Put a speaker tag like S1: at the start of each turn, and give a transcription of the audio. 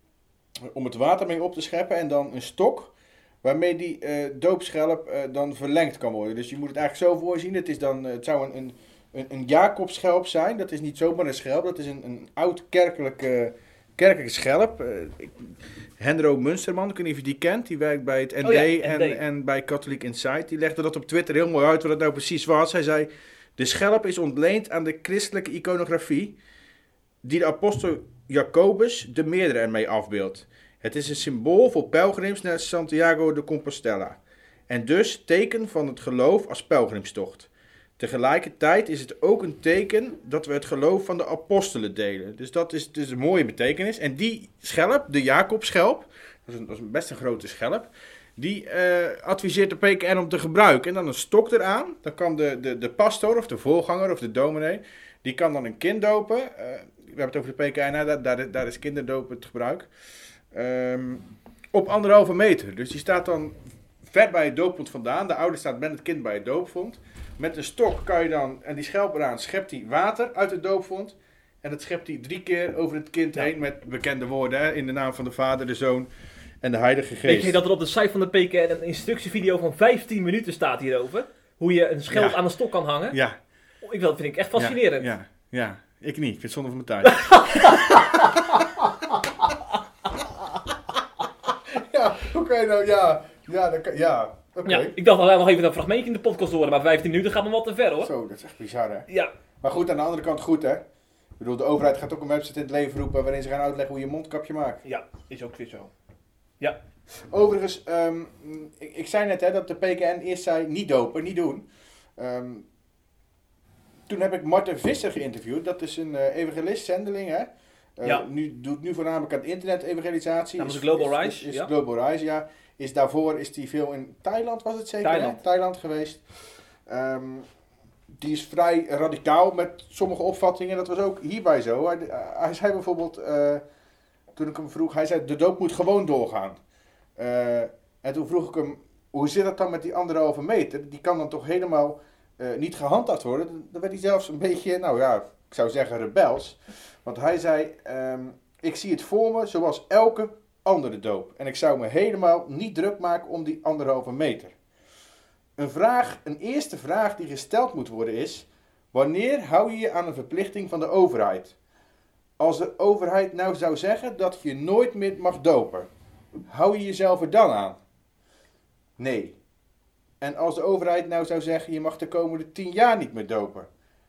S1: Om het water mee op te scheppen. En dan een stok. Waarmee die eh, doopschelp eh, dan verlengd kan worden. Dus je moet het eigenlijk zo voorzien. Het, is dan, eh, het zou een, een, een, een Jacobschelp zijn. Dat is niet zomaar een schelp. Dat is een, een oud kerkelijke, kerkelijke schelp. Eh, ik- Hendro Munsterman, ik weet niet of je die kent. Die werkt bij het ND,
S2: Oh ja,
S1: en, en bij Katholiek Insight. Die legde dat op Twitter heel mooi uit wat het nou precies was. Hij zei, de schelp is ontleend aan de christelijke iconografie... die de apostel Jacobus de meerdere ermee afbeeldt. Het is een symbool voor pelgrims naar Santiago de Compostela. En dus teken van het geloof als pelgrimstocht. Tegelijkertijd is het ook een teken dat we het geloof van de apostelen delen. Dus dat is dus een mooie betekenis. En die schelp, de Jacobschelp, dat is, een, dat is best een grote schelp, die eh, adviseert de PKN om te gebruiken. En dan een stok eraan. Dan kan de, de, de pastor of de voorganger of de dominee, die kan dan een kind dopen. Eh, we hebben het over de PKN, daar, daar, is kinderdopen het gebruik. Ehm, op anderhalve meter. Dus die staat dan ver bij het dooppunt vandaan. De ouder staat met het kind bij het doopvond. Met een stok kan je dan, en die schelp eraan, schept hij water uit het doopvond. En dat schept hij drie keer over het kind
S2: Ja.
S1: heen met bekende woorden. Hè? In de naam van de Vader, de Zoon en de Heilige Geest.
S2: Weet je dat er op de site van de PKN een instructievideo van 15 minuten staat hierover? Hoe je een schelp
S1: Ja.
S2: aan een stok kan hangen?
S1: Ja,
S2: Ik, dat vind ik echt fascinerend.
S1: Ja, ja, ja. ik niet. Ik vind het zonde van mijn tijd. ja, hoe kan je nou, ja, ja, dat kan, ja,
S2: Ja, ik dacht dat wij nog even een fragmentje in de podcast horen, maar 15 minuten gaat nog wat te ver hoor.
S1: Zo, dat is echt bizar hè.
S2: Ja,
S1: Maar goed, aan de andere kant goed hè. Ik bedoel, de overheid gaat ook een website in het leven roepen waarin ze gaan uitleggen hoe je mondkapje maakt.
S2: ja, is ook weer zo. Ja.
S1: Overigens, ehm, ik, ik zei net hè, dat de PKN eerst zei niet dopen, niet doen. Ehm, toen heb ik Martin Visser geïnterviewd. Dat is een eh, evangelist, zendeling hè. Eh,
S2: Ja.
S1: nu, doet nu voornamelijk aan internet-evangelisatie.
S2: Namens
S1: Is-
S2: Global
S1: is-
S2: Rise,
S1: Is, is
S2: ja.
S1: Global Rise, ja. Is daarvoor is hij veel in Thailand, was het zeker?
S2: Thailand.
S1: Thailand geweest. Ehm, die is vrij radicaal met sommige opvattingen. Dat was ook hierbij zo. Hij, hij zei bijvoorbeeld, eh, toen ik hem vroeg, hij zei de doop moet gewoon doorgaan. Eh, en toen vroeg ik hem, hoe zit dat dan met die anderhalve meter? Die kan dan toch helemaal eh, niet gehandhaafd worden? Dan werd hij zelfs een beetje, nou ja, ik zou zeggen rebels. Want hij zei, ehm, ik zie het voor me zoals elke andere doop. En ik zou me helemaal niet druk maken om die anderhalve meter. Een, vraag, een eerste vraag die gesteld moet worden is: wanneer hou je je aan een verplichting van de overheid? Als de overheid nou zou zeggen dat je nooit meer mag dopen, hou je jezelf er dan aan? Nee. En als de overheid nou zou zeggen je mag de komende tien jaar niet meer dopen,